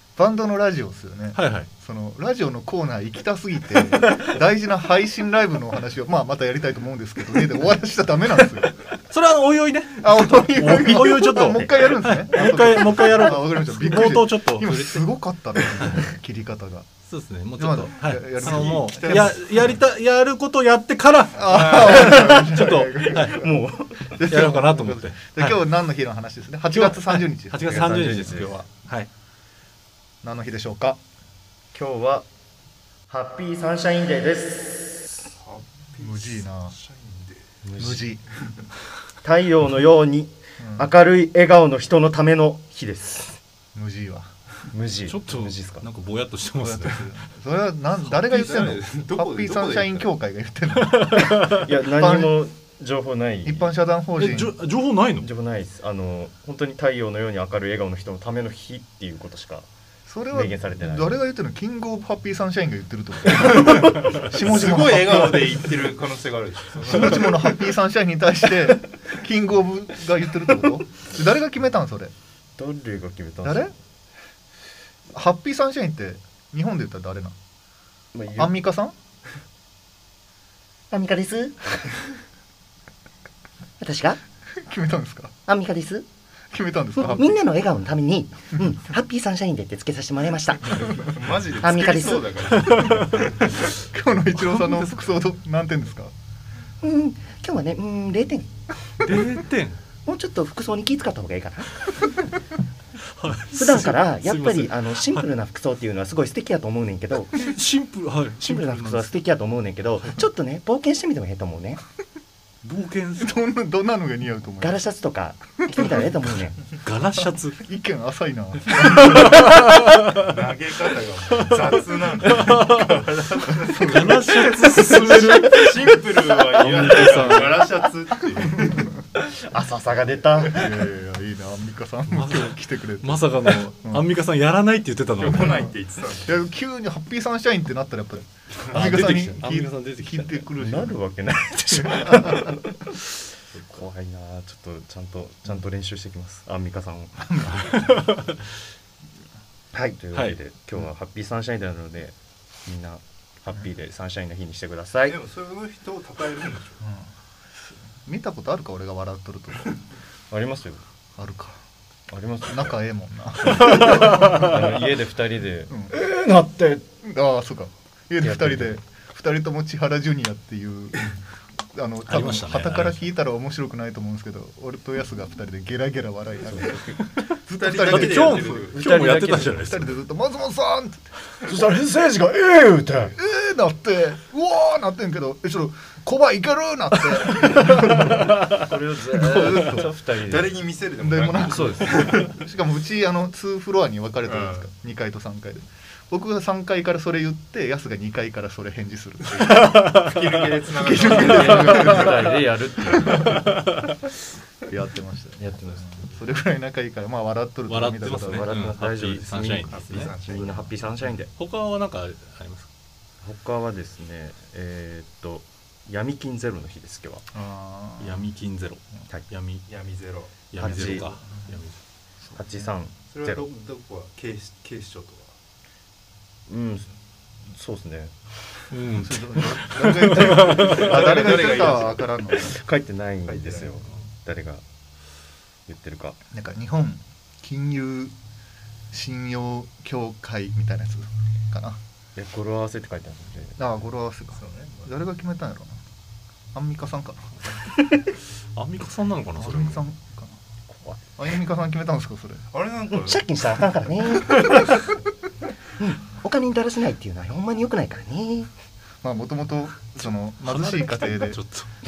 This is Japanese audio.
バンドのラジオですよね。はいはい。そのラジオのコーナー行きたす ぎて、大事な配信ライブのお話を、まあ、またやりたいと思うんですけど、家で終わらしちゃダメな んですよ。それはおいおいね。あ、おいおい。おいおいちょっと。もう一回やるんですね。もう一回、もう一回やろう。わかりました。冒頭ちょっと。今すごかったね。切り方 が。そうですね。もうちょっと、はい、あのもうややりたやることやってから、ちょっと、はい、もうやろうかなと思って。今日何の日の話ですね。8月30日。 8月30日です今日は。はい。何の日でしょうか。今日はハッピーサンシャインデーです。無事な。無事。太陽のように明るい笑顔の人のための日です。無事は。無地ちょっと無地ですかなんかぼやっとしてますねそれはなん誰が言ってんのハッピーサンシャイン協会が言ってんのいや何も情報ない一般社団法人情報ないの情報ないですあの本当に太陽のように明るい笑顔の人のための日っていうことしかそれは誰が言ってるのキングオブハッピーサンシャインが言ってると 思うすごい笑顔で言ってる可能性がある下地のハッピーサンシャインに対してキングオブが言ってるってこと誰が決めたんそれ誰が決めたん誰ハッピーサンシャインって日本で言ったら誰なの、アンミカさんアンミカです 私が決めたんですかアンミカです決めたんですかみんなの笑顔のために、うん、ハッピーサンシャインでってつけさせてもらいましたマジでアンミカです今日のイチローさんの服装と何点ですかうん今日はねうん0点0点もうちょっと服装に気遣った方がい いかな普段からやっぱりあのシンプルな服装っていうのはすごい素敵やと思うねんけどシンプルはいシンプルな服装は素敵やと思うねんけどちょっとね冒険してみてもええと思うね冒険どんなどんなのが似合うと思うガラシャツとか着てみたらええと思うねんガラシャツ意見浅 いな投げ方が雑なんだガラシャツ進めるシンプルはいらないガラシャツっていう 浅さが出た。いやいやいいなアンミカさんも今日来てくれまさかの、アンミカさんやらないって言ってたの。来ないって言ってた。いや急にハッピーサンシャインってなったらやっぱりアンミカさんに聞いてくるなるわけないでしょ。怖いなちょっとちゃんとちゃんと練習してきますアンミカさ んを。はいというわけで、今日はハッピーサンシャインなのでみんなハッピーでサンシャインの日にしてください。でもそういう人を称えるんでしょ。見たことあるか俺が笑っとるとありますよあるかあります、仲ええもんな家で2人で、うん、えー、なってああそうか家で2人で2人とも千原ジュニアっていうあのあ多りま分したね旗から聞いたら面白くないと思うんですけど俺とヤスが2人でゲラゲラ笑いながら二人だだってけで今やっ日てもる今日もやってたじゃないで2す人かでずっと「松本さん!」ってそしたら先生が「ええ!」言う「てえー!」なって「うわー!」なってんけど「えちょっとコバいける!」なってこれをずーっと二人で誰に見せるでもでもななくくそうですしかもうちあの2フロアに分かれてるんですか、2階と3階で僕が3階からそれ言ってヤスが2階からそれ返事するっていう吹 き抜けでつながっ二て人でやるっていうやってましたねやってますそれぐらい仲いいからまあ笑っとるとこ笑見ったてこまとすね。は笑笑ってますハッピ大丈ー夫ですサンシャインですみんねな。みんなハッピーサンシャインで他はなんかありますか。他はですねえーっと闇金ゼロの日です今日はあー闇金ゼロ。はい闇闇ゼロ闇ゼロか八。闇八三それゼはどロどこは警視警視庁とかうんそうですねゼロうん。ちょっと誰が言ってるかあ誰が言ってるかは分からんの書いてないんですよ誰が言ってるかなんか日本金融信用協会みたいなやつかないや語呂合わせって書いてあるんでああ語呂合わせかそうね誰が決めたんやろうなアンミカさんかなアンミカさんなのかなそれアもンミ。カさんか怖いなアンミカさん決めたんですかそれあれなんか借金したらあかんからね、うん、お金にだらしないっていうのはほんまに良くないからねまあもともとその貧しい家庭でねちょっと。